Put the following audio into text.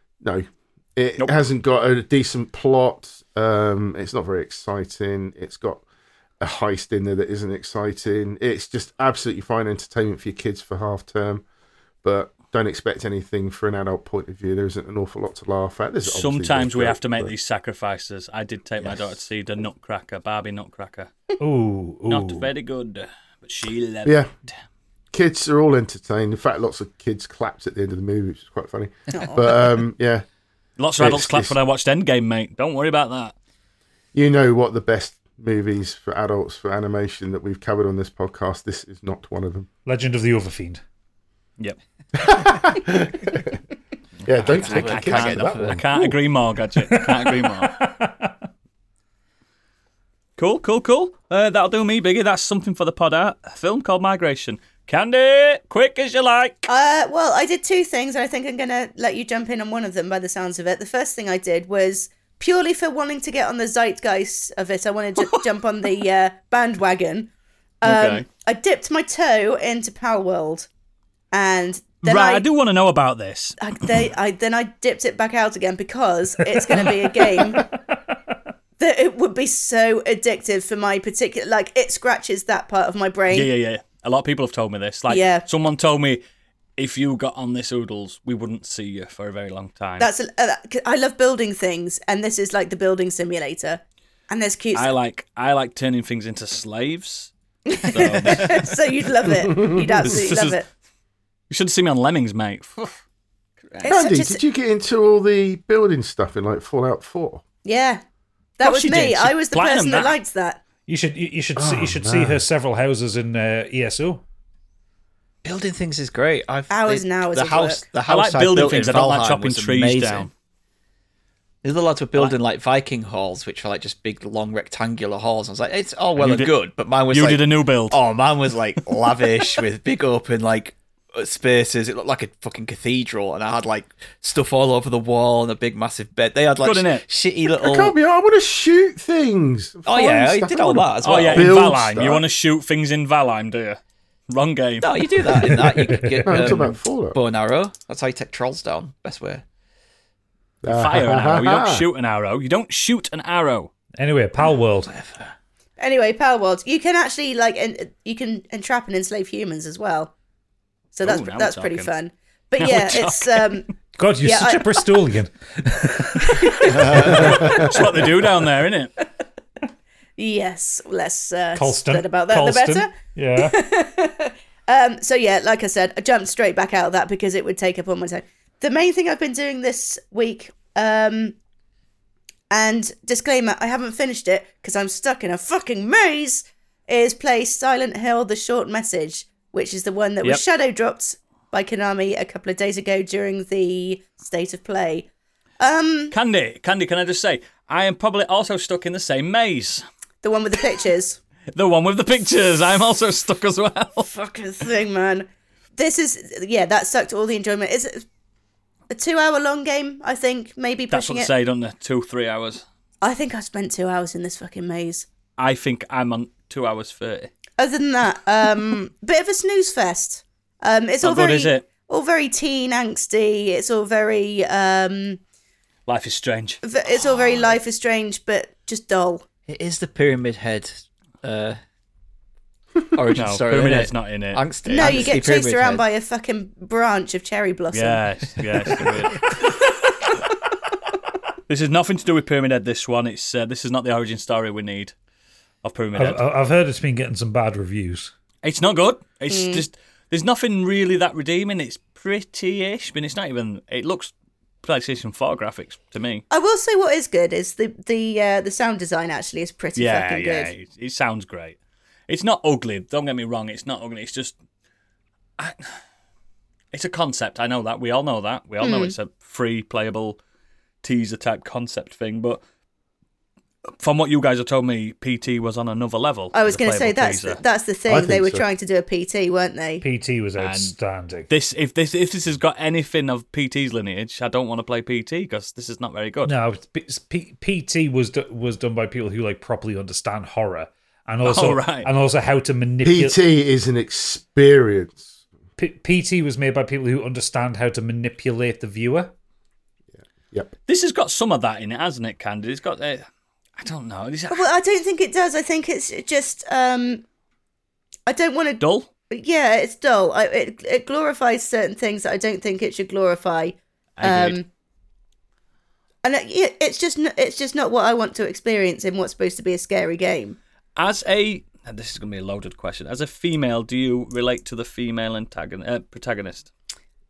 No, it hasn't got a decent plot. Um, it's not very exciting. It's got a heist in there that isn't exciting. It's just absolutely fine entertainment for your kids for half term, but don't expect anything for an adult point of view. There isn't an awful lot to laugh at. There's obviously Sometimes we worth have to it, make but- these sacrifices. I did take my daughter to see the Nutcracker, Barbie Nutcracker. Ooh, ooh. Not very good, but she loved Yeah. it. Kids are all entertained. In fact, lots of kids clapped at the end of the movie, which is quite funny. But um, yeah, Lots of adults It's- clapped it's- when I watched Endgame, mate. Don't worry about that. you know what the best movies for adults for animation that we've covered on this podcast. This is not one of them. Legend of the Overfiend. Yep. Yeah, don't take I your kids can't, to that I one. can't agree more, Gadget. I can't agree more. cool, cool, cool. Uh, that'll do me, Biggie. That's something for the pod art. A film called Migration. Candy, quick as you like. Uh, well, I did two things, and I think I'm going to let you jump in on one of them by the sounds of it. The first thing I did was purely for wanting to get on the zeitgeist of it. I wanted to jump on the uh, bandwagon. Um, Okay. I dipped my toe into Pal World, and then right, I, I do want to know about this. I, they, I then I dipped it back out again because it's going to be a game that it would be so addictive for my particular like it scratches that part of my brain. Yeah, yeah, yeah. A lot of people have told me this. Like, Yeah. someone told me if you got on this oodles, we wouldn't see you for a very long time. That's a, uh, that- 'cause I love building things, and this is like the building simulator. And there's cute, I like I like turning things into slaves. So, you so you'd love it. You'd absolutely This love is- it. should see me on Lemmings, mate. It's Andy, such a, did s- you get into all the building stuff in like Fallout Four? yeah, that was she me. did. She I was the planned person that that. liked that. You should you, you should see, you should see her several houses in uh, ESO. Building things is great. I've Hours they- and hours The of house, work. the I house like building built in things. I don't like Valheim chopping was trees amazing. down. There's a lot of building like Viking halls, which are like just big, long rectangular halls. I was like, it's all well you and did- good, but mine was you like, did a new build. Oh, mine was like lavish with big open like spaces. It looked like a fucking cathedral, and I had like stuff all over the wall and a big massive bed. They had like Good, innit? sh- shitty I can't little. be. I want to shoot things. Oh Find yeah, I stuff. did all wanna- that as well. oh yeah, in Build Valheim. You stuff. want to shoot things in Valheim, do you? Wrong game. No, you do that in that. You could get No, I'm talking um, about Fallout. bow and arrow. That's how you take trolls down. Best way. Fire an arrow. You don't shoot an arrow. You don't shoot an arrow. Anyway, Pal World. Anyway, Power World. You can actually like en- you can entrap and enslave humans as well. So that's Ooh, now we're that's pretty talking. fun. But yeah, it's um God, you're Yeah, such a I- Bristolian. That's what they do down there, isn't it? yes, less uh, Colston. said about that the Colston. better. Yeah. Um, so yeah, like I said, I jumped straight back out of that because it would take up all my time. The main thing I've been doing this week, um, and disclaimer, I haven't finished it because I'm stuck in a fucking maze, is play Silent Hill: The Short Message, which is the one that Yep. was shadow dropped by Konami a couple of days ago during the state of play. Um, Candy, Candy, can I just say, I am probably also stuck in the same maze. The one with the pictures. The one with the pictures. I'm also stuck as well. fucking thing, man. This is yeah, that sucked all the enjoyment. Is it a two-hour long game? I think maybe That's pushing what they it. say, don't they? Two, three hours. I think I spent two hours in this fucking maze. I think I'm on two hours thirty. Other than that, um, bit of a snooze fest. Um, it's How all good very, is it? all very teen angsty. It's all very, um, Life is strange. v- it's all very life is strange, but just dull. It is the pyramid head. Uh, origin No, story. Pyramid innit? Head's not in it. Angsty, No, you angsty get chased pyramid around head. by a fucking branch of cherry blossom. Yes, yes. it is. this is nothing to do with Pyramid Head. This one, it's uh, this is not the origin story we need of Pyramid I've, Head. I've heard it's been getting some bad reviews. It's not good. It's just there's nothing really that redeeming. It's pretty-ish, but it's not even. It looks PlayStation 4 graphics to me. I will say what is good is the the uh, the sound design actually is pretty yeah, fucking yeah, good. It, it sounds great. It's not ugly. Don't get me wrong. It's not ugly. It's just, I, it's a concept. I know that. We all know that. We all Hmm. know it's a free playable teaser type concept thing. But from what you guys have told me, PT was on another level. I was going to say that's the, that's the thing they think were so. trying to do a PT, weren't they? PT was outstanding. this if this if this has got anything of PT's lineage, I don't want to play PT because this is not very good. No, it's- P- PT was do- was done by people who like properly understand horror and Oh, also right. and also how to manipulate. PT is an experience. P- PT was made by people who understand how to manipulate the viewer. Yep. This has got some of that in it, hasn't it, Candy? It's got. Uh, I don't know. It's Well, I don't think it does. I think it's just um, I don't want to dull. Yeah, it's dull. I, it it glorifies certain things that I don't think it should glorify. Agreed. Um, and it, yeah, it's just n- it's just not what I want to experience in what's supposed to be a scary game. As a and this is going to be a loaded question. As a female, do you relate to the female antagon- uh, protagonist?